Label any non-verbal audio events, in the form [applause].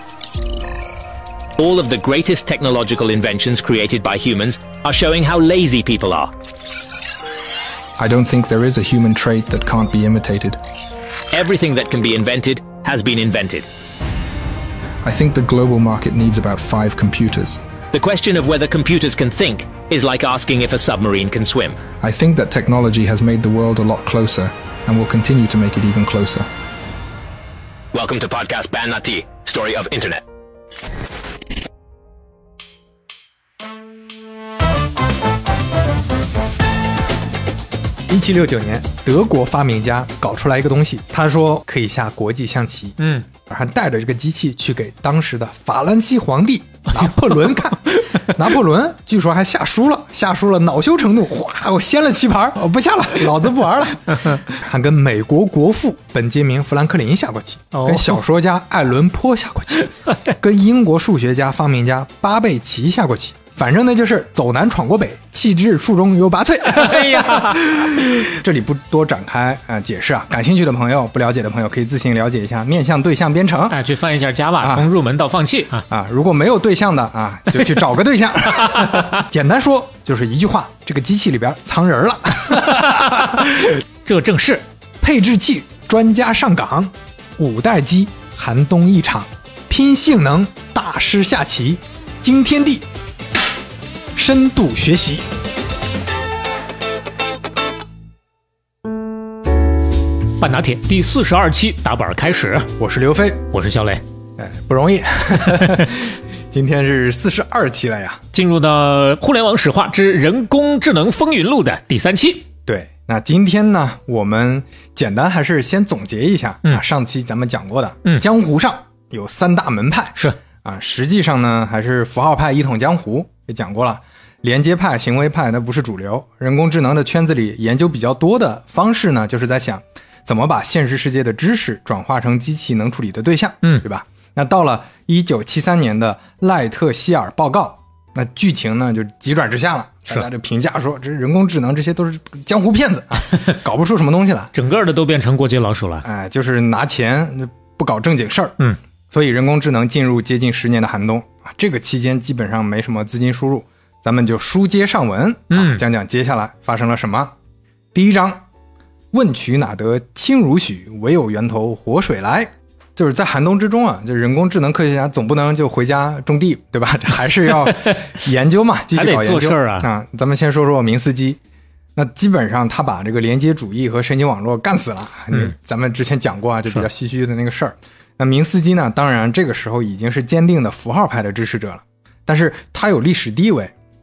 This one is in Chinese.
All of the greatest technological inventions created by humans are showing how lazy people are. I don't think there is a human trait that can't be imitated. Everything that can be invented has been invented. I think the global market needs about five computers. The question of whether computers can think is like asking if a submarine can swim. I think that technology has made the world a lot closer and will continue to make it even closer. Welcome to podcast Ban Nati, story of internet. 一七六九年，德国发明家搞出来一个东西，他说可以下国际象棋，嗯，还带着这个机器去给当时的法兰西皇帝拿破仑看。[laughs] 拿破仑据说还下输了，下输了恼羞成怒，哗，我掀了棋盘，我不下了，[laughs] 老子不玩了。[laughs] 还跟美国国父本杰明·富兰克林下过棋，哦跟小说家艾伦坡下过棋，跟英国数学家发明家巴贝奇下过棋。反正呢，就是走南闯过北，气质树中有拔萃。[laughs] 哎呀，[laughs] 这里不多展开呃解释啊，感兴趣的朋友、不了解的朋友可以自行了解一下面向对象编程哎，去翻一下 Java，啊从入门到放弃啊。啊。如果没有对象的啊，就去找个对象。[laughs] 简单说就是一句话：这个机器里边藏人了。这正是配置器专家上岗，五代机寒冬一场，拼性能大师下棋，惊天地，深度学习。半打铁第四十二期打板开始，我是刘飞，我是肖磊。哎，不容易。[laughs] 今天是四十二期了呀。进入到互联网史话之人工智能风云录的第三期。对，那今天呢，我们简单还是先总结一下、嗯啊，上期咱们讲过的，嗯江湖上有三大门派是啊，实际上呢还是符号派一统江湖，也讲过了。连接派、行为派那不是主流，人工智能的圈子里研究比较多的方式呢，就是在想怎么把现实世界的知识转化成机器能处理的对象，嗯对吧？那到了一九七三年的赖特希尔报告，那剧情呢就急转直下了，是大家就评价说这人工智能这些都是江湖骗子啊，[laughs] 搞不出什么东西来，整个的都变成过街老鼠了。哎，就是拿钱不搞正经事儿，嗯，所以人工智能进入接近十年的寒冬啊，这个期间基本上没什么资金输入，咱们就书接上文，啊嗯讲讲接下来发生了什么。第一章，问渠哪得清如许，唯有源头活水来。就是在寒冬之中啊，就人工智能科学家总不能就回家种地，对吧？这 [laughs] 还是要研究嘛，[laughs] 继续搞研究啊！咱们先说说明斯基，那基本上他把这个连接主义和神经网络干死了。嗯咱们之前讲过啊，就比较唏嘘的那个事儿。那明斯基呢，当然这个时候已经是坚定的符号派的支持者了，但是他有历史地位，